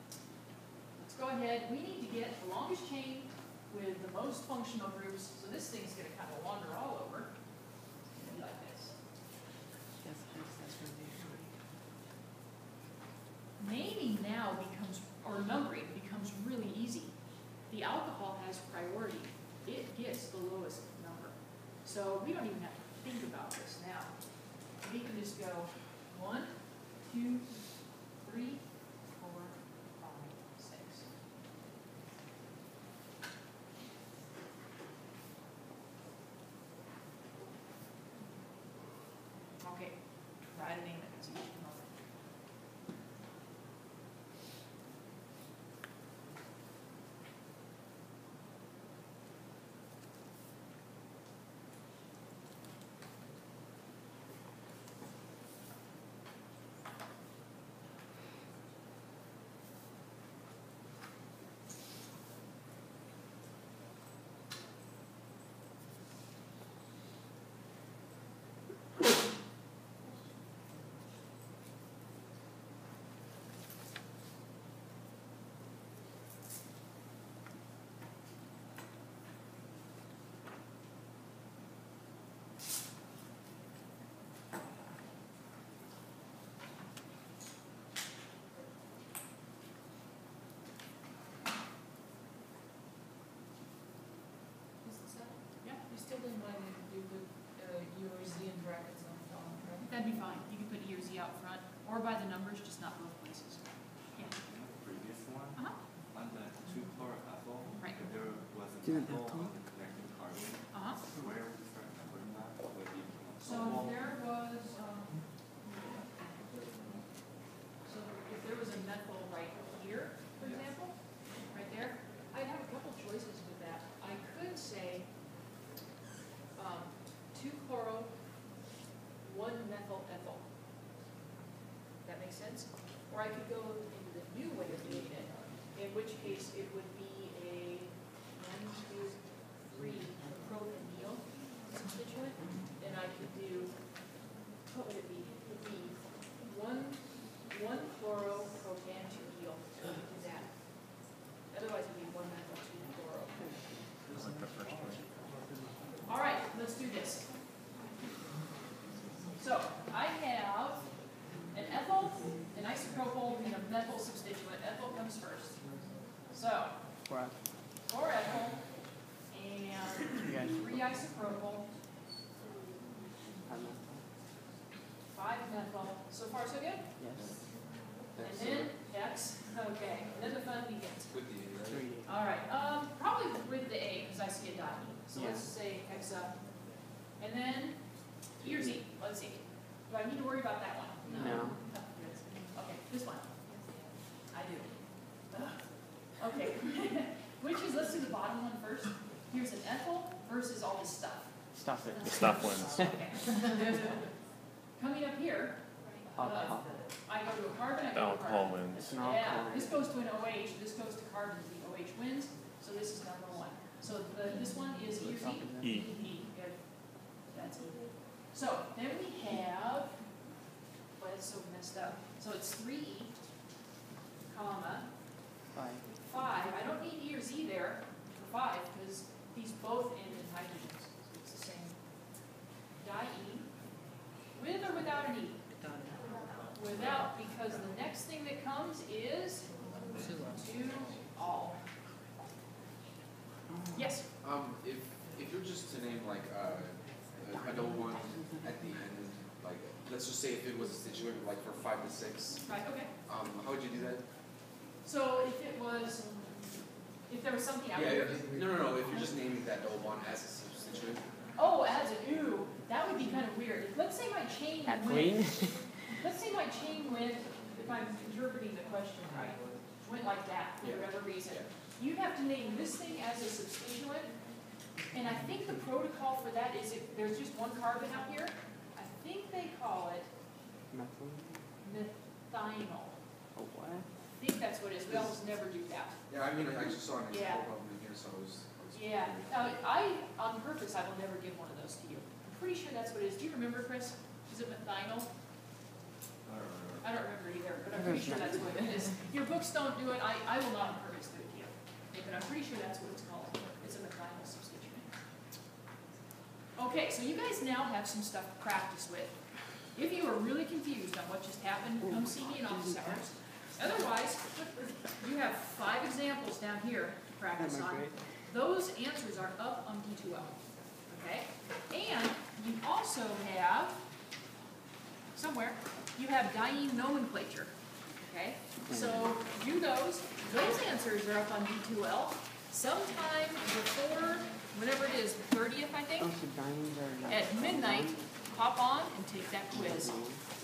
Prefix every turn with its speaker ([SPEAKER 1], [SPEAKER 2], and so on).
[SPEAKER 1] let's go ahead, we need to get the longest chain with the most functional groups, so this thing's gonna kind of wander all over. It's gonna be like this.
[SPEAKER 2] That's, that's, that's where they.
[SPEAKER 1] Naming now becomes, or numbering becomes really easy. The alcohol has priority. It gets the lowest number. So we don't even have to think about this now. We can just go one, two, three, four, five, six. Okay, try to name it, see what you come up with.
[SPEAKER 3] Is this it?
[SPEAKER 1] Yeah,
[SPEAKER 3] You still didn't want to do the, uh, yours, the in brackets on the bottom, right?
[SPEAKER 1] that'd be fine. You can put E or Z out front, or by the numbers, just not both places. Yeah,
[SPEAKER 4] previous one,
[SPEAKER 1] uh-huh,
[SPEAKER 4] on the two chloroethyl,
[SPEAKER 1] Right.
[SPEAKER 4] there was a
[SPEAKER 2] Didn't
[SPEAKER 4] methyl
[SPEAKER 2] that
[SPEAKER 4] on the connecting carbon,
[SPEAKER 1] uh-huh.
[SPEAKER 4] where would you start numbering that? Would it be
[SPEAKER 1] So there was, um, so if there was a methyl right here, for example, right there, I'd have a couple choices with that. I could say, um, two chloro, one methyl ethyl. That makes sense? Or I could go into the new way of doing it, in which case it would be a one, two, three propanil constituent. And I could do, what would it be? It would be one, one chloro propan two eel. So we could do that. Otherwise it'd be one methyl two chloro.
[SPEAKER 5] I like the first one.
[SPEAKER 1] All right, let's do this. So I have an ethyl, an isopropyl, and a methyl substituent. Ethyl comes first. So
[SPEAKER 2] Right.
[SPEAKER 1] four ethyl and
[SPEAKER 2] You guys,
[SPEAKER 1] three isopropyl,
[SPEAKER 2] I don't know.
[SPEAKER 1] five methyl. So far, so good?
[SPEAKER 2] Yes.
[SPEAKER 1] And then X, okay, and then the fun begins.
[SPEAKER 6] With the, A, right?
[SPEAKER 2] Three.
[SPEAKER 1] All right, um, probably with the A, because I see a dot. So let's
[SPEAKER 2] Yeah.
[SPEAKER 1] say hexa. And then E or Z, let's see. Do I need to worry about that one?
[SPEAKER 2] No.
[SPEAKER 1] Okay, this one. I do. Ugh. Okay, which is, let's do the bottom one first. Here's an ethyl versus all this stuff.
[SPEAKER 2] Stop it.
[SPEAKER 5] Stuff wins.
[SPEAKER 1] Okay. Coming up here,
[SPEAKER 2] Alcohol.
[SPEAKER 1] I go to a carbon, I go to a
[SPEAKER 5] Alcohol
[SPEAKER 1] carbon.
[SPEAKER 5] wins.
[SPEAKER 2] It's an
[SPEAKER 1] Yeah,
[SPEAKER 2] alcohol.
[SPEAKER 1] this goes to an OH, this goes to carbon, the OH wins, so this is number one. So the, this one is E or Z?
[SPEAKER 5] E.
[SPEAKER 1] E, good. That's E. So then we have, well, it's so messed up. So it's three E, comma,
[SPEAKER 2] Five.
[SPEAKER 1] five, I don't need E or Z there for five, because these both end in hydrogens, so it's the same. Di-E, with or without an E? Without, because the next thing that comes is two all. Yes,
[SPEAKER 6] Um, if, if you're just to name like, uh, a- a double one at the end, like, let's just say if it was a situation like for five to six,
[SPEAKER 1] right, okay.
[SPEAKER 6] um, how would you do that?
[SPEAKER 1] So if it was, if there was something out
[SPEAKER 6] Yeah,
[SPEAKER 1] there.
[SPEAKER 6] if- no, no, no, if you're just naming that double one as a substituent,
[SPEAKER 1] Oh, as a ooh, that would be kind of weird. Let's say my chain
[SPEAKER 2] At
[SPEAKER 1] went,
[SPEAKER 2] green?
[SPEAKER 1] let's say my chain went, if I'm interpreting the question right, went like that for
[SPEAKER 6] Yeah.
[SPEAKER 1] whatever reason. Yeah. You'd have to name this thing as a substituent, and I think the protocol for that is if there's just one carbon out here, I think they call
[SPEAKER 2] it
[SPEAKER 1] Methynyl.
[SPEAKER 2] Oh, what?
[SPEAKER 1] I think that's what it is, we almost never do that.
[SPEAKER 6] Yeah, I mean, I just saw an
[SPEAKER 1] Yeah.
[SPEAKER 6] example of it in here, so I was. I was
[SPEAKER 1] Yeah,
[SPEAKER 6] curious.
[SPEAKER 1] uh, I, on purpose, I will never give one of those to you. I'm pretty sure that's what it is. Do you remember, Chris? Is it methynyl?
[SPEAKER 4] I don't remember.
[SPEAKER 1] I don't remember either, but I'm pretty sure that's what it is. Your books don't do it, I, I will not on purpose do it to you. But I'm pretty sure that's what it's called. It's a methynyl substituent. Okay, so you guys now have some stuff to practice with. If you are really confused on what just happened, come see me in office hours. Otherwise, you have five examples down here to practice on. Those answers are up on D two L, okay? And you also have, somewhere, you have diene nomenclature, okay? So do those, those answers are up on D two L sometime before, whenever it is, thirtieth, I think,
[SPEAKER 2] so diamonds are.
[SPEAKER 1] at midnight, hop on and take that quiz,